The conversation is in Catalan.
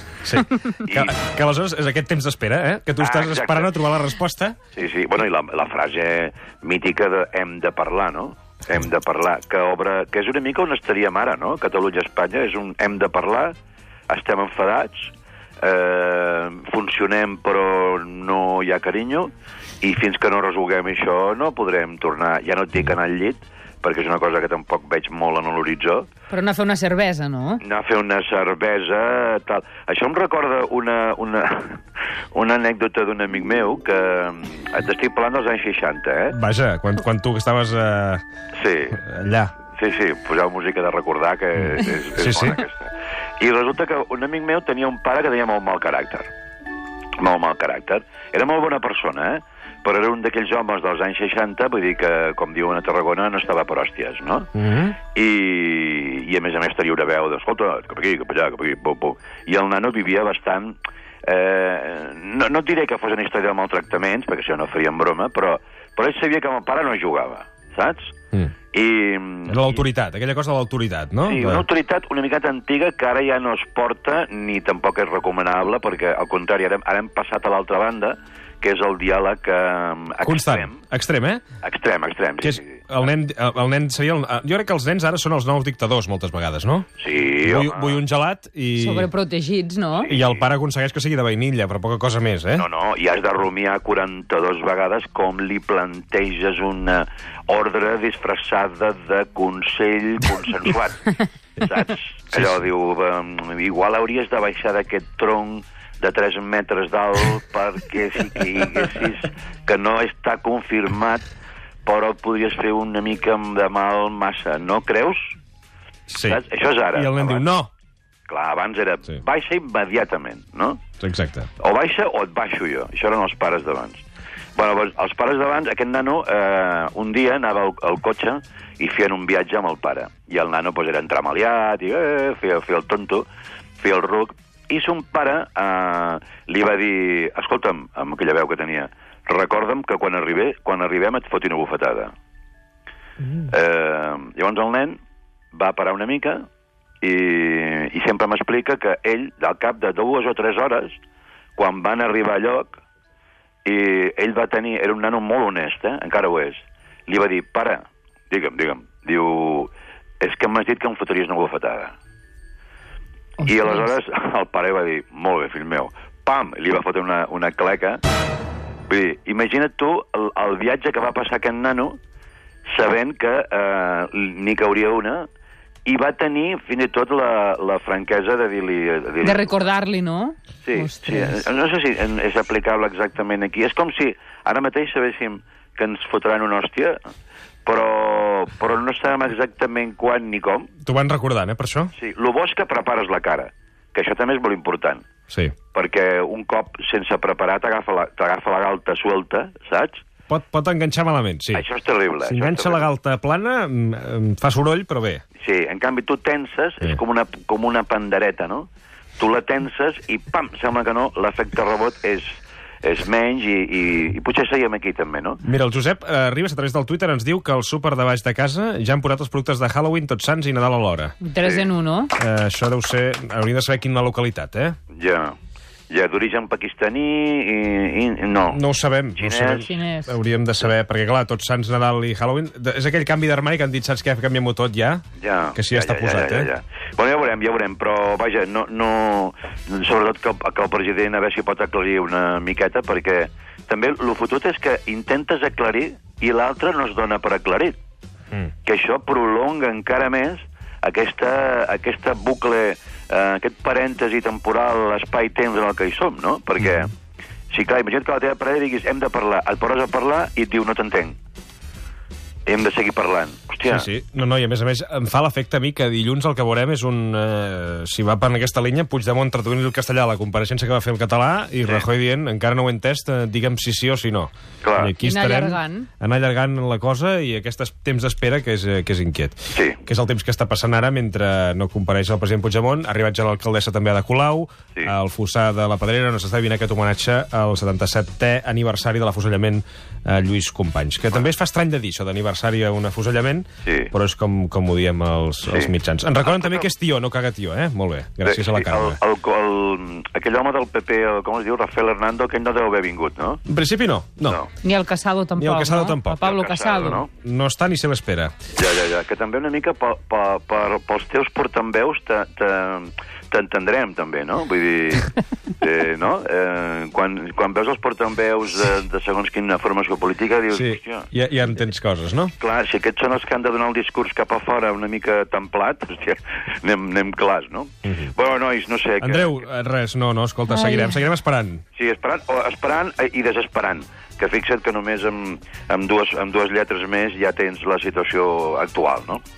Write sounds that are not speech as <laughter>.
<laughs> Sí. Que, que aleshores és aquest temps d'espera, eh? Que tu Ah, estàs exacte. esperant a trobar la resposta. Sí, sí. Bueno, i la, la frase mítica de hem de parlar, no? Hem de parlar, que obre... que és una mica on estaríem ara, no? Catalunya-Espanya és un hem de parlar, estem enfadats, eh, funcionem però no hi ha carinyo, i fins que no resolguem això no podrem tornar, ja no et dic anar al llit, perquè és una cosa que tampoc veig molt en l'horitzó, Però anar a fer una cervesa, no? anar a fer una cervesa, tal. Això em recorda una, una, <laughs> una anècdota d'un amic meu que eh, t'estic parlant dels anys 60, eh? Vaja, quan, quan tu estaves eh, Sí, allà. sí, sí, poseu música de recordar que és, és Sí, bona sí. aquesta. I resulta que un amic meu tenia un pare que tenia molt mal caràcter. Molt mal caràcter. Era molt bona persona, eh? Però era un d'aquells homes dels anys 60, vull dir que, com diuen a Tarragona, no estava per hòsties, no? Mm -hmm. i, i a més a més tenia una veu d'escolta, cap aquí, cap allà, cap aquí, pum, pum. I el nano vivia bastant... Eh, no, no et diré que fos una història de maltractaments, perquè això no faríem broma, però, però ell sabia que amb el pare no jugava, saps? Mm. I, Era l'autoritat, aquella cosa de l'autoritat, no? Sí, De- una autoritat una miqueta antiga que ara ja no es porta ni tampoc és recomanable, perquè al contrari, ara, hem- ara hem passat a l'altra banda, que és el diàleg eh, Constant, extrem. extrem, eh? Extrem, extrem. Que és, sí, sí, sí. el, nen, el, el nen seria... El, eh, jo crec que els nens ara són els nous dictadors, moltes vegades, no? Sí, vull, home. vull un gelat i... Sobreprotegits, no? I el pare aconsegueix que sigui de vainilla, però poca cosa més, eh? No, no, i has de rumiar 42 vegades com li planteges una ordre disfressada de <laughs> consell consensuat. Saps? Allò diu, "Em, igual hauries de baixar d'aquest tronc de 3 metres d'alt perquè si que diguessis que no està confirmat però et podries fer una mica de mal massa, no creus? sí. saps? Això és ara. I el nen diu, Abans. no! Clar, abans era Sí. baixa immediatament, no? Exacte. o baixa o et baixo jo. Això eren els pares d'abans. Bueno, doncs, els pares d'abans, aquest nano, eh, un dia anava al, al cotxe i feien un viatge amb el pare. I el nano pues, era entramaliat, i eh, feia, feia el tonto, feia el ruc. I son pare eh, li va dir, escolta'm, amb aquella veu que tenia, recorda'm que quan, arribé, quan arribem et foti una bufetada. Eh, llavors el nen va parar una mica i, i sempre m'explica que ell, al cap de dues o tres hores, quan van arribar a lloc, i ell va tenir... Era un nano molt honest, eh? encara ho és. Li va dir, pare, digue'm, digue'm. Diu, és que m'has dit que em fotries una bufetada. I aleshores el pare va dir, molt bé, fill meu, pam, i li va fotre una, una cleca. Vull dir, imagina't tu el, el viatge que va passar aquest nano sabent que eh, n'hi cauria una i va tenir fins i tot la, la franquesa de dir-li... dir De recordar-li, no? Sí, sí, Ostres. no sé si en- és aplicable exactament aquí. És com si ara mateix sabéssim que ens fotran una hòstia, però, però no sabem exactament quan ni com. T'ho van recordant, eh, per això? Sí, lo bo és que prepares la cara, que això també és molt important, Sí. perquè un cop sense preparar t'agafa la, t'agafa la galta suelta, saps? Pot, pot enganxar malament, sí. Això és terrible. Si això és enganxa la terrible. galta plana, mm, mm, fa soroll, però bé. Sí, en canvi tu tenses, Sí. és com una, com una pandereta, no? Tu la tenses i pam, sembla que no, l'efecte rebot és, és menys i, i, i potser seiem aquí també, no? Mira, el Josep eh, Ribes, a través del Twitter, ens diu que al súper de baix de casa ja han posat els productes de Halloween, Tots Sants i Nadal alhora. Un 3 en 1, no? Eh, això deu ser... Hauríem de saber quina localitat, eh? Ja. ja d'origen pakistaní i, i no. No ho sabem. No ho Xinès. sabem. Xinès. Hauríem de saber, perquè clar, tots Sants, Nadal i Halloween... de- És aquell canvi d'armari que han dit, saps què, canviem-ho tot ja? Ja, Que sí, ja, està posat, ja, eh? ja, ja. Bueno, ja veurem, ja veurem, però vaja, no, no, sobretot que el, que el president a veure si pot aclarir una miqueta, perquè també el fotut és que intentes aclarir i l'altre no es dona per aclarit Mm. que això prolonga encara més aquesta, aquesta bucle, eh, aquest parèntesi temporal, l'espai-temps en el que hi som, no? Perquè, Mm. si clar, imagina't que la teva parella diguis hem de parlar, et poses a parlar i et diu no t'entenc. Hem de seguir parlant. Hòstia, Sí, sí. No, no, i a més a més em fa l'efecte a mi que dilluns el que veurem és un... Eh, si va per aquesta línia, Puigdemont traduint el castellà a la compareixença que va fer el català i sí. Rajoy dient, encara no ho he entès, eh, digue'm si sí o si no. Clar. I aquí I anar estarem allargant. anar allargant la cosa i aquest es- temps d'espera que, és, eh, que és inquiet. Sí. Que és el temps que està passant ara mentre no compareix el president Puigdemont, ha arribat ja l'alcaldessa també a de Colau, Sí. al Fossar de la Pedrera, on s'està vivint aquest homenatge al 77è aniversari de l'afusellament a Lluís Companys, que també es fa estrany de dir això d'aniversari a un afusellament, Sí. però és com, com ho diem els, Sí. Ah, els mitjans. Ens recorden també que és tió, no caga tió, eh? Molt bé, gràcies a la Carme. El, el, el, aquell home del PP, el, com es diu, Rafael Hernando, aquell no deu haver vingut, no? En principi no, no. No. Ni el Casado tampoc, Casado no? tampoc. El Pablo Ni el Casado, Casado. no? No està ni se l'espera. Ja, ja, ja, que també una mica per, per, per, pels teus portaveus te- te- t'entendrem, també, no? Vull <laughs> dir, eh, no? Eh, quan, quan veus els portaveus de, de segons quina formació política, dius, Sí, sí. hòstia, ja, ja entens coses, no? clar, si aquests són els que han de donar el discurs cap a fora una mica templat, hòstia, anem, anem clars, no? Mm -hmm. Bueno, nois, no sé... Mhm. que- Andreu, eh, res, no, no, escolta, Ai. seguirem, seguirem esperant. Sí, esperant, o esperant eh, i desesperant. Que fixa't que només amb, amb, dues, amb dues lletres més ja tens la situació actual, no?